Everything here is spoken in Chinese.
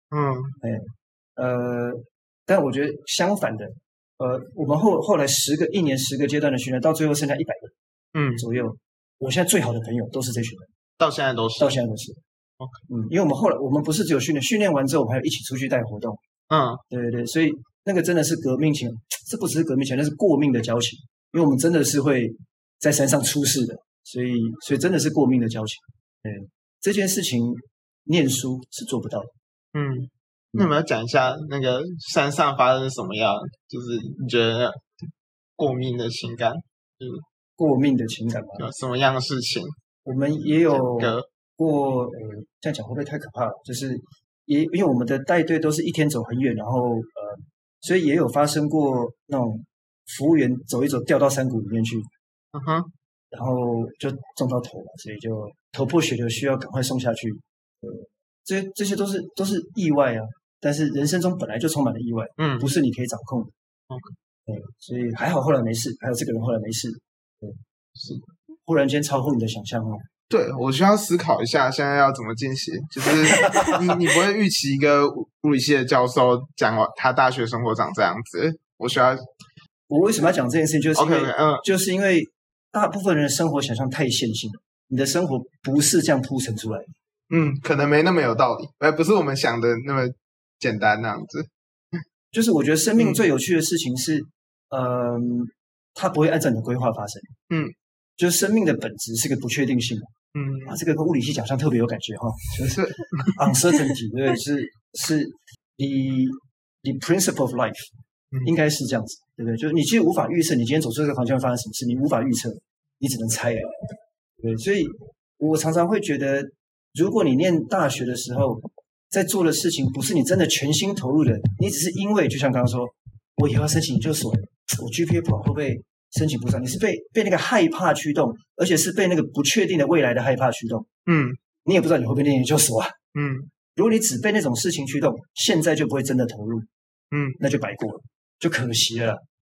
嗯呃，但我觉得相反的，呃，我们后后来十个一年十个阶段的训练，到最后剩下一百个嗯，左右。我现在最好的朋友都是这群人，到现在都是到现在都是。 OK 嗯，因为我们后来我们不是只有训练，训练完之后我们还有一起出去带活动，嗯对对对，所以那个真的是革命情，这不只是革命情，那是过命的交情，因为我们真的是会在山上出事的，所以所以真的是过命的交情。对这件事情，念书是做不到的。嗯。那我们要讲一下那个山上发生什么样，就是你觉得过敏的情感过命的情感嘛，有什么样的事情？我们也有整个过，呃，这样讲会不会太可怕了？就是也因为我们的带队都是一天走很远，然后呃，所以也有发生过那种服务员走一走掉到山谷里面去，嗯哼，然后就撞到头了，所以就头破血流，需要赶快送下去。呃，这这些都是都是意外啊，但是人生中本来就充满了意外，嗯不是你可以掌控的。 OK 对，所以还好后来没事，还有这个人后来没事。对，是忽然间超乎你的想象哦。对，我需要思考一下，现在要怎么进行？就是 你，你不会预期一个物理系的教授讲完他大学生活长这样子。我需要我为什么要讲这件事情，就是因 OK 为 OK，嗯就是因为大部分人的生活想象太线性了，你的生活不是这样铺陈出来的。嗯，可能没那么有道理，哎，不是我们想的那么简单那样子。就是我觉得生命嗯最有趣的事情是，嗯、它不会按照你的规划发生。嗯，就是生命的本质是个不确定性嘛嗯，啊，这个跟物理系讲上特别有感觉哈、就是 uncertainty，对不对？是是 the the principle of life，、嗯应该是这样子，对不对？就是你其实无法预测你今天走出这个方向会发生什么事，你无法预测，你只能猜而已。对，所以我常常会觉得，如果你念大学的时候在做的事情不是你真的全心投入的，你只是因为就像刚刚说，我以后要申请研究所，我 GPA 不好会不会申请不上？你是被被那个害怕驱动，而且是被那个不确定的未来的害怕驱动，嗯你也不知道你会不会念研究所啊。嗯如果你只被那种事情驱动，现在就不会真的投入，嗯，那就白过了，就可惜了啦。